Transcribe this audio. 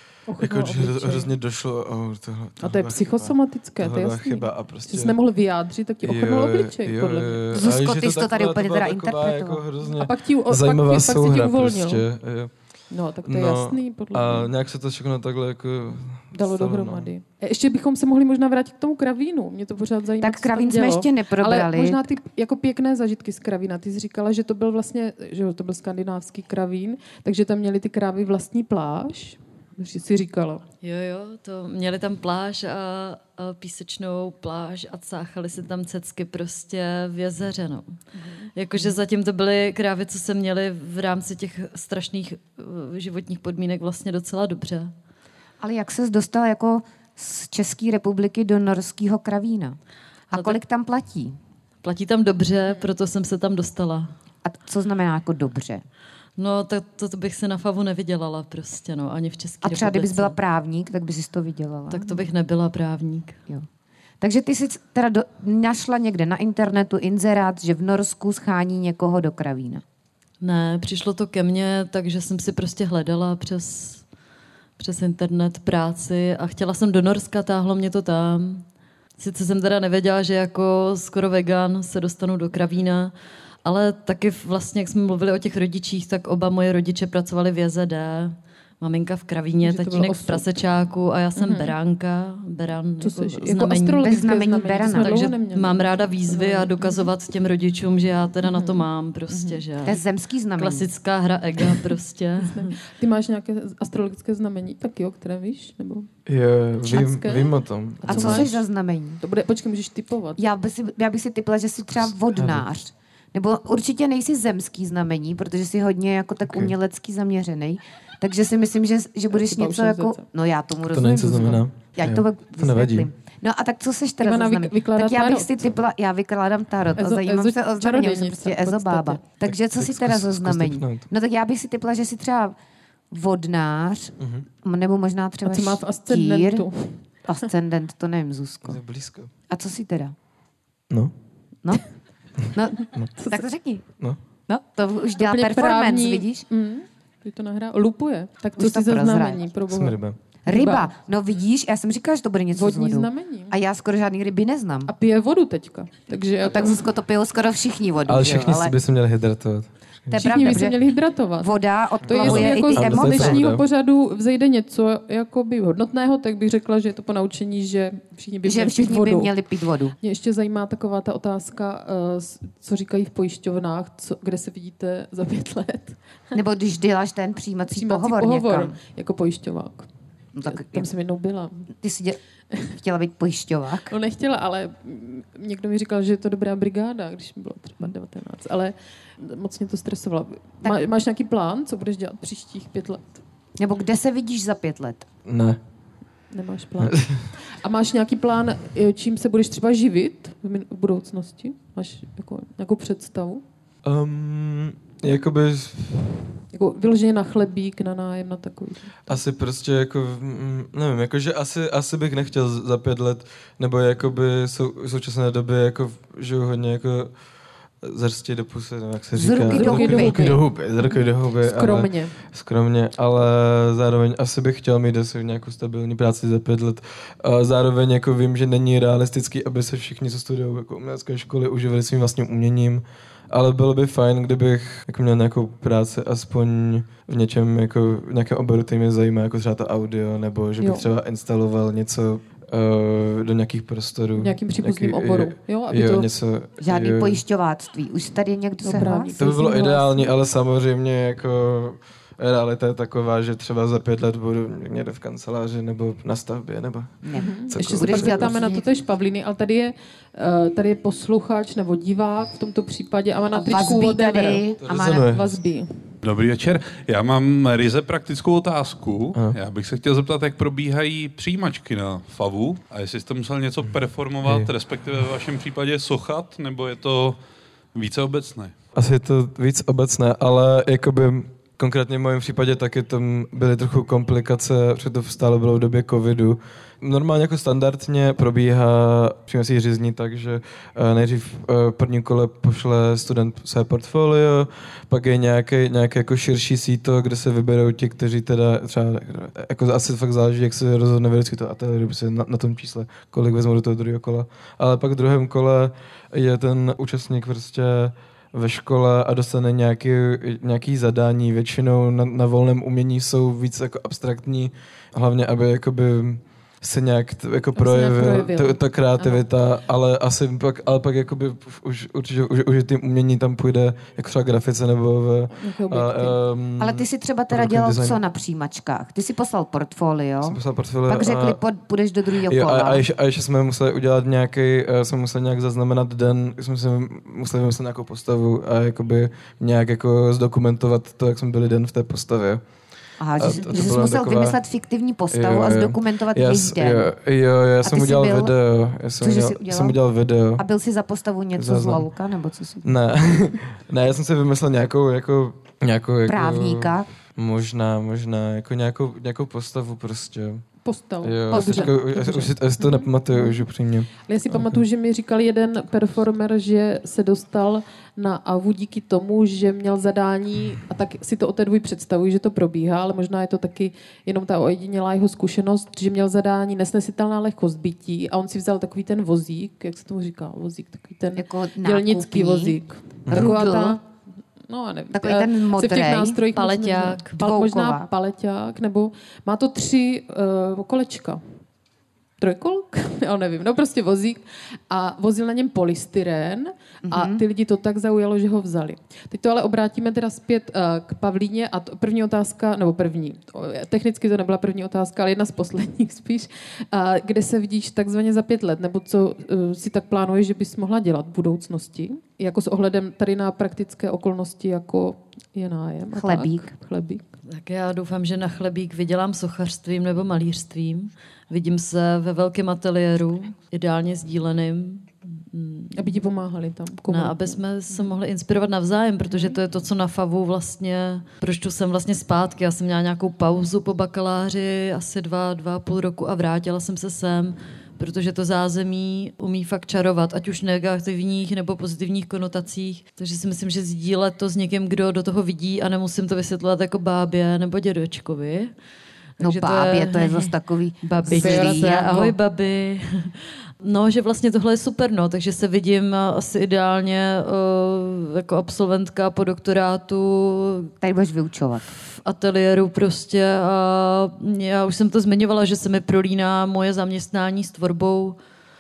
jako, Ochutnal že obličej. hro- hrozně došlo, oh, tohle, A tohle to je byla psychosomatické, chyba, to tohle je byla jasný. chyba a prostě... Že jsi nemohl vyjádřit, tak ti ochrnul obličej, podle mě. jo. Zuzko, A že ty jsi to tady byla- úplně byla teda taková interpretovala. Jako hrozně A pak ti, o, zajímavá pak, ti- pak se ti souhra uvolnil. prostě. jo. No, tak to je jasný, podle mě. a nějak se to všechno takhle jako dalo stalo, no. dohromady. E, Ještě bychom se mohli možná vrátit k tomu kravínu. Mě to pořád zajímá. Tak co tam kravín jsme dělo. ještě neprobrali. Ale možná ty jako pěkné zažitky z kravína. Ty jsi říkala, že to byl vlastně, že jo, to byl skandinávský kravín, takže tam měli ty krávy vlastní pláž. Že jsi říkala. Jo, jo, to měli tam pláž a, a písečnou pláž a cáchali se tam cecky prostě v jezeře, no. Mhm. Jakože zatím to byly krávy, co se měly v rámci těch strašných eh, životních podmínek vlastně docela dobře. Ale jak ses dostal jako z České republiky do norského kravína? A tak- kolik tam platí? Platí tam dobře, Mhm. proto jsem se tam dostala. A co znamená jako dobře? No, to, to, to bych se na favu nevydělala prostě, no, ani v České A třeba kdybys republice. byla právník, tak bys to vydělala. Tak to bych nebyla právník. Jo. Takže ty jsi teda do, našla někde na internetu inzerát, že v Norsku schání někoho do kravína. Ne, přišlo to ke mně, takže jsem si prostě hledala přes, přes internet práci a chtěla jsem do Norska, táhlo mě to tam. Sice jsem teda nevěděla, že jako skoro vegan se dostanu do Kravína, ale taky vlastně, jak jsme mluvili o těch rodičích, tak oba moje rodiče pracovali v JZD. maminka v kravíně, Že to bylo tatínek v osud. prasečáku a já Mhm. jsem beránka, beran Co jsi, jako jako znamení. astrologické Bez znamení znamení, to berana. jsme No, Takže dlouho neměli. mám ráda výzvy a dokazovat těm rodičům, že já teda na to Mhm. mám prostě, že To je zemský znamení. klasická hra ega prostě. Ty máš nějaké astrologické znamení, tak jo, které víš? Nebo... Je, vím, Čánské. vím o tom. A co máš? jsi za znamení? To bude, počkej, můžeš typovat. Já, by si, já bych si typla, že jsi třeba vodnář. Nebo určitě nejsi zemský znamení, protože jsi hodně jako tak Ok. umělecký zaměřený. Takže si myslím, že, že budeš Chyba už něco je jako... zece. No já tomu To rozumím. nevím, co Zuzko. znamená. Já ti Jo. to pak To nevadí. vysvětlím. No a tak co seš teda Ivana za vyk- znamení? vykládá Tak já bych tarot, si co? typla, já vykládám tarot a Ezo- zajímám ezo- se o znamení, já čarodějnice jsem prostě v podstatě. ezobába. Takže co tak si zkus- teda za zkus znamení? typnout. No tak já bych si typla, že jsi třeba vodnář, nebo možná A třeba co má v štír. ascendentu? Ascendent, to nevím, Zuzko. Je blízko. A co si teda? No, No? No, tak to řekni. no. No, to už dělá Úplně performance, právní- vidíš? Mm, ty to nahrá, lupuje. Tak Už co to si za prozrať. znamení, pro Jsem boha. ryba. Ryba. No vidíš, já jsem říkala, že to bude něco s Vodní vodou. znamení. A já skoro žádný ryby neznám. A pije vodu teďka. Takže No, jako, tak Zuzko to pijou skoro všichni vodu. Ale že jo, všichni ale ale... by se měli hydratovat. to je všichni pravda, by se že měli hydratovat. voda To je, jestli odplavuje i jako ty z Ano, to je emoce. pravda. dnešního pořadu vzejde něco jakoby hodnotného, tak bych řekla, že je to ponaučení, že všichni by Že měli pít všichni by vodu. měli pít vodu. Mě ještě zajímá taková ta otázka, eh, s- co říkají v pojišťovnách, co, kde se vidíte za pět let. Nebo když děláš ten přijímací, Přijímací pohovor, někam. jako pojišťovák. No, tak Tak, Tam jsem jednou byla. ty jsi dě... chtěla být pojišťovák. No nechtěla, ale mm, někdo mi říkal, že je to dobrá brigáda, když mi bylo třeba 19, ale moc mě to stresovalo. Má, máš nějaký plán, co budeš dělat příštích pět let? Nebo kde se vidíš za pět let? Ne. Nemáš plán. A máš nějaký plán, eh, čím se budeš třeba živit v min- v budoucnosti? Máš jako, nějakou představu? Um, jakoby Jako vyloženě na chlebík, na nájem, na takový. asi prostě jako, mm, nevím, jakože asi, asi bych nechtěl z- za pět let, nebo jakoby sou, v současné době jako žiju hodně jako zrsti do pusy, nebo jak se Z říká. ruky do z huby. ruky do huby. Z ruky do huby. Ale, Skromně. Skromně, ale zároveň asi bych chtěl mít asi nějakou stabilní práci za pět let. A zároveň jako vím, že není realistický, aby se všichni, co studují jako umělecké školy, uživili svým vlastním uměním. Ale bylo by fajn, kdybych jako měl nějakou práci aspoň v něčem, jako v nějakém oboru, který mě zajímá, jako třeba to audio, nebo že bych Jo. jo. třeba instaloval něco eh, do nějakých prostorů. V nějakým příbuzným Nějaký- oboru. Jo, aby jo, to- něco, Žádný jo. pojišťováctví. Už tady někdo se Dobrá. hlásí? To by bylo Souhlasím. ideální, ale samozřejmě jako realita je taková, že třeba za pět let budu někde v kanceláři nebo na stavbě nebo Ne. Ještě se Budeš pak dělat zeptáme na to prostě- tež Pavlíny, ale tady je, eh, tady je posluchač nebo divák v tomto případě a má na A tričku vazbí whatever. tady. A má na... rezonuje. Vazbí. Dobrý večer. Já mám ryze praktickou otázku. Ano. Já bych se chtěl zeptat, jak probíhají přijímačky na FAVu a jestli jste musel něco performovat, respektive ve vašem případě sochat, nebo je to více obecné? Asi je to víc obecné, ale jakoby konkrétně v mém případě taky tam byly trochu komplikace, protože to stále bylo v době covidu. Normálně jako standardně probíhá přijímací řízení tak, že eh, nejdřív eh, první kole pošle student své portfolio, pak je nějaké, nějaké jako širší síto, kde se vyberou ti, kteří teda třeba, jako asi fakt záleží, jak se rozhodne vědecký to ateliér, prostě na, na, tom čísle, kolik vezmou do toho druhého kola. Ale pak v druhém kole je ten účastník prostě ve škole a dostane nějaký, nějaký zadání. Většinou na, na volném umění jsou víc jako abstraktní, hlavně aby jakoby se nějak t, jako se nějak projevil, projevil. projevil. ta kreativita, ale asi pak, ale pak jakoby v- už určitě už, už tím umění tam půjde jako třeba grafice nebo v, Nějaké a, objekty. um, Ale ty si třeba teda Produktový dělal design. co na přijímačkách? Ty si poslal portfolio, jsem poslal portfolio pak řekli, a- pod, půjdeš do druhého Jo, a, kola. a, ještě, a ještě jsme museli udělat nějaký, eh, jsme museli nějak zaznamenat den, jsme si museli vymyslet nějakou postavu a jakoby nějak jako zdokumentovat to, jak jsme byli den v té postavě. Aha, že, a jsi- to- to že jsi byla musel taková- vymyslet fiktivní postavu Jo, a jo. zdokumentovat Já, jejich s- den. jo, jo, já A ty jsem jsi udělal byl- video. Já jsem Cože jsi udělal, udělal? jsem udělal video. A byl si za postavu něco Záznam. z louka, nebo co si... Ne, ne, já jsem si vymyslel nějakou, jako, nějakou, jako, Právníka. Možná, možná, jako nějakou, nějakou postavu prostě. Oh, Postavu. Jo, Dobře. asi, jako, asi, už si, asi to nepamatuju už upřímně. Ale já si pamatuju, že mi říkal jeden performer, že se dostal na AVU díky tomu, že měl zadání, a tak si to o té dvůj představuji, že to probíhá, ale možná je to taky jenom ta ojedinělá jeho zkušenost, že měl zadání nesnesitelná lehkost bytí a on si vzal takový ten vozík, jak se tomu říká, vozík, takový ten Jako nákupní. dělnický vozík. Rudl. Taková ta, no já nevím. Takový eh, ten se v těch modrej, nástrojích moc paleťák, nevyznám. Pal, dvoukovák. možná paleťák, nebo má to tři uh, kolečka. Trojkolk? Já nevím, no prostě vozík. A vozil na něm polystyren a Mhm. ty lidi to tak zaujalo, že ho vzali. Teď to ale obrátíme teda zpět eh, k Pavlíně a to, první otázka, nebo první, to, eh, technicky to nebyla první otázka, ale jedna z posledních spíš, a kde se vidíš takzvaně za pět let, nebo co eh, si tak plánuješ, že bys mohla dělat v budoucnosti, jako s ohledem tady na praktické okolnosti, jako je nájem. a Chlebík. Tak, chlebík. Tak já doufám, že na chlebík vydělám sochařstvím nebo malířstvím. Vidím se ve velkém ateliéru, ideálně sdíleným, Aby ti pomáhali No, tam. ne, No, aby jsme se mohli inspirovat navzájem, protože to je to, co na FAVu vlastně, proč tu jsem vlastně zpátky. Já jsem měla nějakou pauzu po bakaláři, asi dva, dva a půl roku a vrátila jsem se sem, protože to zázemí umí fakt čarovat, ať už negativních nebo pozitivních konotacích. Takže si myslím, že sdílet to s někým, kdo do toho vidí a nemusím to vysvětlovat jako bábě nebo dědečkovi. No Takže bábě, to je zase takový zlý, Babičce, jako. ahoj babi. No, že vlastně tohle je super, no, takže se vidím eh, asi ideálně eh, jako absolventka po doktorátu Tady budeš vyučovat. v ateliéru prostě a já už jsem to zmiňovala, že se mi prolíná moje zaměstnání s tvorbou,